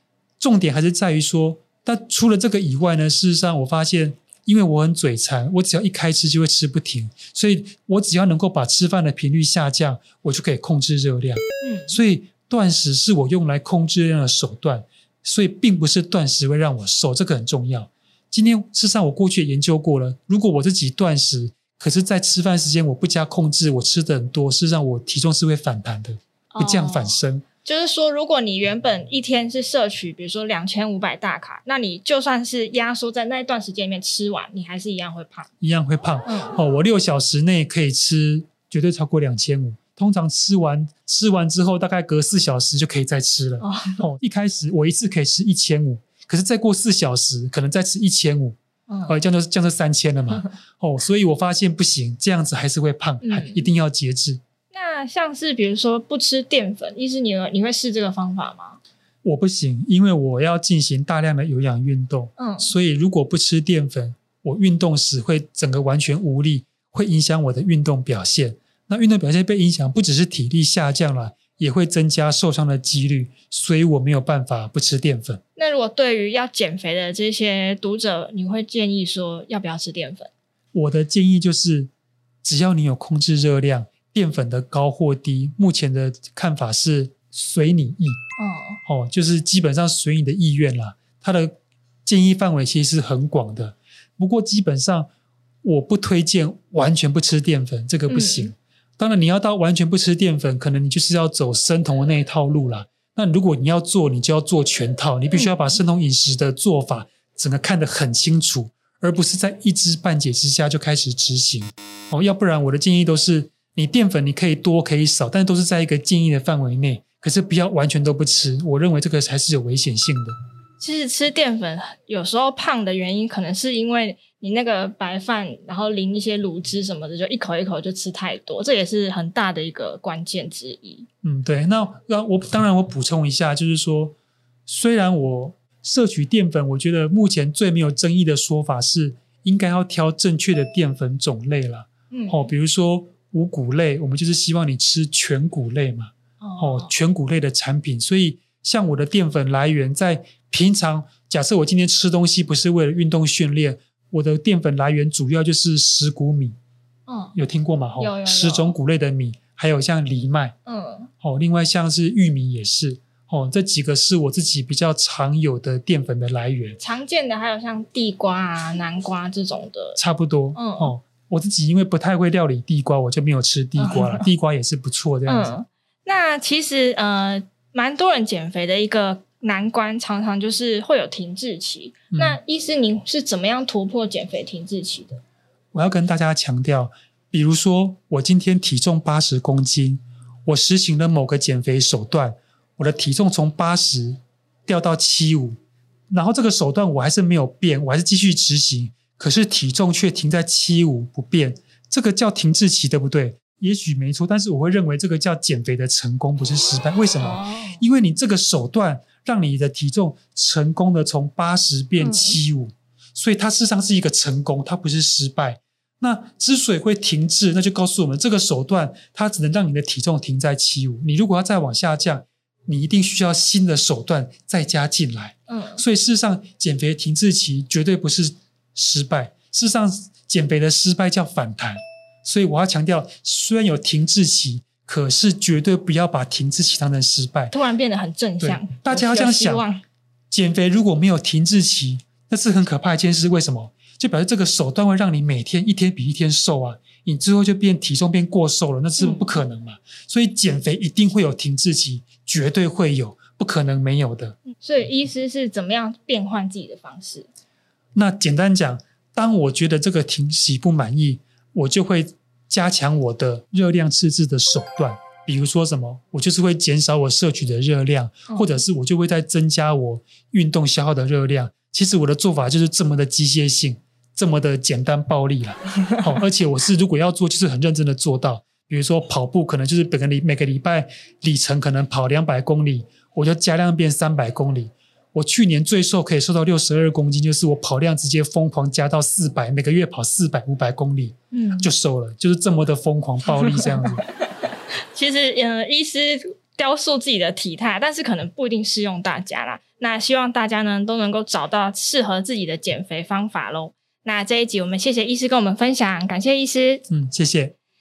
重点还是在于说，但除了这个以外呢，事实上我发现，因为我很嘴馋，我只要一开吃就会吃不停，所以我只要能够把吃饭的频率下降，我就可以控制热量。嗯，所以断食是我用来控制热量的手段，所以并不是断食会让我瘦，这个很重要。今天事实上，我过去也研究过了。如果我自己断食，可是，在吃饭时间我不加控制，我吃的很多，事实上我体重是会反弹的，会这样反升。哦，就是说，如果你原本一天是摄取，比如说两千五百大卡，那你就算是压缩在那一段时间里面吃完，你还是一样会胖，一样会胖。嗯，哦，我六小时内可以吃绝对超过两千五，通常吃完吃完之后，大概隔四小时就可以再吃了。哦，哦，一开始我一次可以吃一千五。可是再过四小时，可能再吃一千五，呃，这样就这样就三千了嘛。哦，所以我发现不行，这样子还是会胖，嗯、还一定要节制。那像是比如说不吃淀粉，意思你你会试这个方法吗？我不行，因为我要进行大量的有氧运动，嗯，所以如果不吃淀粉，我运动时会整个完全无力，会影响我的运动表现。那运动表现被影响，不只是体力下降了，也会增加受伤的几率，所以我没有办法不吃淀粉。那如果对于要减肥的这些读者，你会建议说要不要吃淀粉？我的建议就是，只要你有控制热量，淀粉的高或低，目前的看法是随你意。哦哦，就是基本上随你的意愿啦。它的建议范围其实是很广的，不过基本上我不推荐完全不吃淀粉，这个不行。嗯当然，你要到完全不吃淀粉，可能你就是要走生酮的那一套路啦。那如果你要做，你就要做全套，你必须要把生酮饮食的做法整个看得很清楚，而不是在一知半解之下就开始执行。哦，要不然我的建议都是，你淀粉你可以多可以少，但都是在一个建议的范围内，可是不要完全都不吃。我认为这个才是有危险性的。其实吃淀粉有时候胖的原因，可能是因为你那个白饭，然后淋一些卤汁什么的，就一口一口就吃太多，这也是很大的一个关键之一。嗯，对。那那我当然我补充一下，就是说，虽然我摄取淀粉，我觉得目前最没有争议的说法是，应该要挑正确的淀粉种类了。嗯，哦，比如说五谷类，我们就是希望你吃全谷类嘛。哦，哦，全谷类的产品，所以像我的淀粉来源在。平常假设我今天吃东西不是为了运动训练，我的淀粉来源主要就是十谷米，嗯，有听过吗？有有有。十种谷类的米，还有像藜麦，嗯，哦，另外像是玉米也是，哦，这几个是我自己比较常有的淀粉的来源。常见的还有像地瓜啊、南瓜这种的，差不多，嗯，哦，我自己因为不太会料理地瓜，我就没有吃地瓜了。嗯，地瓜也是不错这样子。嗯，那其实呃，蛮多人减肥的一个。难关常常就是会有停滞期。嗯、那医师，您是怎么样突破减肥停滞期的？我要跟大家强调，比如说我今天体重八十公斤，我实行了某个减肥手段，我的体重从八十掉到七五，然后这个手段我还是没有变，我还是继续执行，可是体重却停在七五不变，这个叫停滞期，对不对？也许没错，但是我会认为这个叫减肥的成功，不是失败。为什么？因为你这个手段。让你的体重成功的从八十变七五，嗯，所以它事实上是一个成功，它不是失败。那之所以会停滞，那就告诉我们这个手段它只能让你的体重停在七五。你如果要再往下降，你一定需要新的手段再加进来。嗯，所以事实上减肥停滞期绝对不是失败，事实上减肥的失败叫反弹。所以我要强调，虽然有停滞期。可是绝对不要把停滞期当成失败，突然变得很正向。大家要这样想，减肥如果没有停滞期，那是很可怕一件事。为什么？就表示这个手段会让你每天一天比一天瘦啊，你最后就变体重变过瘦了，那是不可能嘛。嗯、所以减肥一定会有停滞期，绝对会有，不可能没有的。所以医师是怎么样变换自己的方式？那简单讲，当我觉得这个停息不满意，我就会。加强我的热量赤字的手段，比如说什么，我就是会减少我摄取的热量，或者是我就会再增加我运动消耗的热量。其实我的做法就是这么的机械性，这么的简单暴力了。好，而且我是如果要做，就是很认真的做到。比如说跑步，可能就是每个礼每个礼拜里程可能跑两百公里，我就加量变三百公里。我去年最瘦可以瘦到六十二公斤，就是我跑量直接疯狂加到四百，每个月跑四百五百公里，嗯，就瘦了，就是这么的疯狂暴力这样子。其实，嗯、呃，医师雕塑自己的体态，但是可能不一定适用大家啦。那希望大家呢都能够找到适合自己的减肥方法喽。那这一集我们谢谢医师跟我们分享，感谢医师。嗯，谢谢。